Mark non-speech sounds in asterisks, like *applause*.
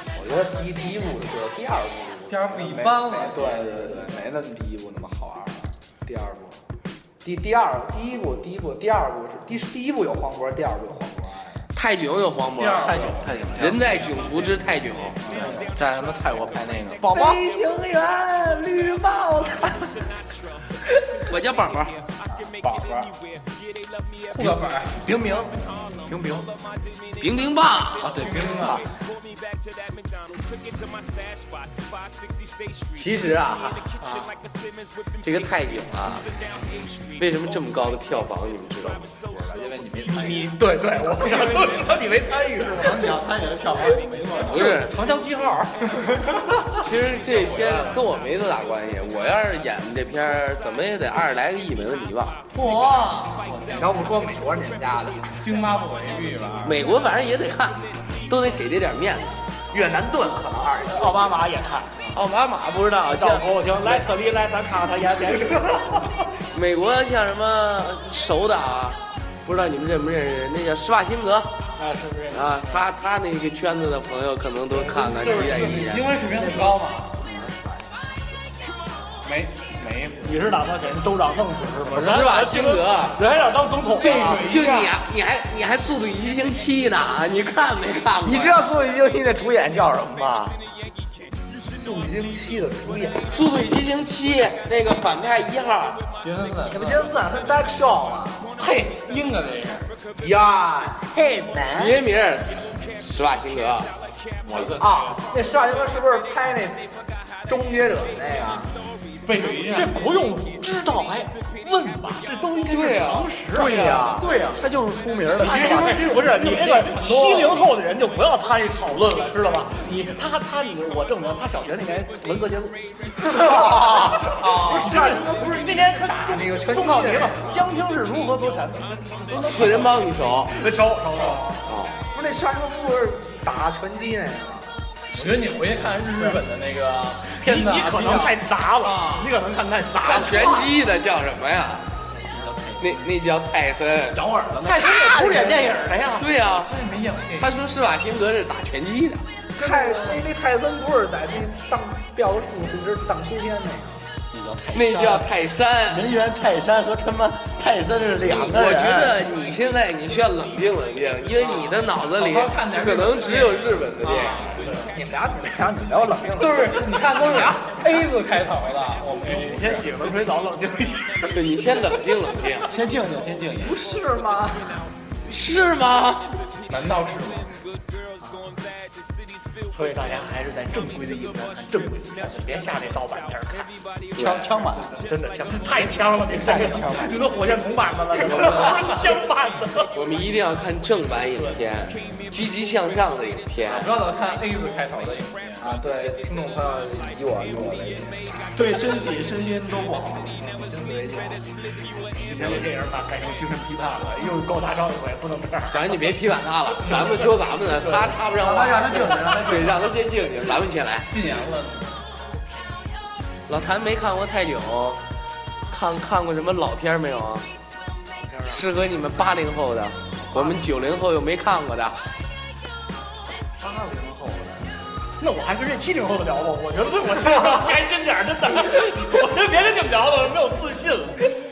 我觉得第一第一部是有，第二部第二部一般了对对对对，没那么第一部那么好玩了。第二部，第第二第一部第一部第二部是第第一部有黄渤，第二部有黄渤。泰囧有黄渤，太囧太囧，人在囧途之泰囧，在他妈泰国拍那个哎宝宝，飞行员绿帽子，我叫宝宝。不可板，冰明，冰冰冰冰棒。啊，对，冰冰啊，其实啊，这个泰囧啊，为什么这么高的票房，你们知道吗？因为你没参与。你对对， *laughs* 我想说你没参与是吧？你要参与了票房你没多少。不是，长江七号，其实这片跟我没多大关系。我要是演这片儿，怎么也得二十来个亿没问题吧？ *laughs* 哇，要不说美国是你们家的，津巴布韦币吧？美国反正也得看，都得给这点面子。越南盾可能二十亿。奥巴马也看，奥巴马不知道，赵像福行，来特里来，咱看看他演 *laughs* 谁。美国像什么首的啊，不知道你们认不认识？那叫施瓦辛格啊，是不是？啊，他他那个圈子的朋友可能都看看，就是指点一英眼。文水平很高嘛。没没意思。你是打算给人州长弄死是啊吗？施瓦辛格。人还想当总统呢，这就你啊你还你还《速度与激情七》呢？啊你看没看过？你知道《速度与激情七》的主演叫什么吗？杜金七的主演， 《速度与激情七》那个反派一号，杰森斯你不金算他 Dark Show 吗？嘿，英格这是，呀，嘿你难这名儿施瓦辛格，我的啊！那施瓦辛格是不是拍那《终结者》那啊个？背水一这战。不用知道还问吧，这都应该对是啊常识。对呀对呀。他就是出名的你。这不是你这个七零后的人就不要参与讨论了，知道吧？你他他你我证明他小学那年文革结束，不哦是啊不是那年他中中考题嘛，江青是如何夺权？四人帮一手，那手手手，不是那施瓦辛格不是打拳击那个吗？我觉得你回去看日本的那个片你子啊，你啊可能太杂了，你可能看太杂打了。拳击的叫什么呀？那那叫泰森。咬耳朵呢，太是古典电影的呀，对呀、没演过那他说施瓦辛格是打拳击的，泰那那泰森不是在那当吊个树树枝当秋千那那叫泰山。人猿泰山和他妈泰森是两个人。我觉得你现在你需要冷静冷静，因为你的脑子里好好看点可能只有日本的电影。个？你们俩你们俩你们聊冷 *laughs* 都硬是你看都是 A 字开头的，我们你哎先洗个冷水澡冷静一下。对，你先冷静冷静，先静静，先静静。不是吗？是吗？难道是吗？所以大家还是在正规的影院看正规的片子，别下这盗版片儿看，枪枪版，真的枪太枪了，你太枪了，你都火箭筒版 *laughs* 的了，你都枪版的。我们一定要看正版影片，积极向上的影片。不要老看 A 字开头的影片。啊，对，听众朋友以我以我为主，对身体身心都不好。真为主。今天这电影把改成精神批判了，又高大上一回，不能这样。咱你别批判他了，咱们说咱们的，他插不上话。他让他静静让他静对，让他先静静，咱们先来。禁言了，老谭没看过泰囧，看看过什么老片儿没有啊？适合你们八零后的，我们九零后又没看过的。八零后的，那我还跟这七零后的聊吧，我觉得我是开心点儿，真的， *laughs* 我这别跟你们聊了，我没有自信 *laughs* 了。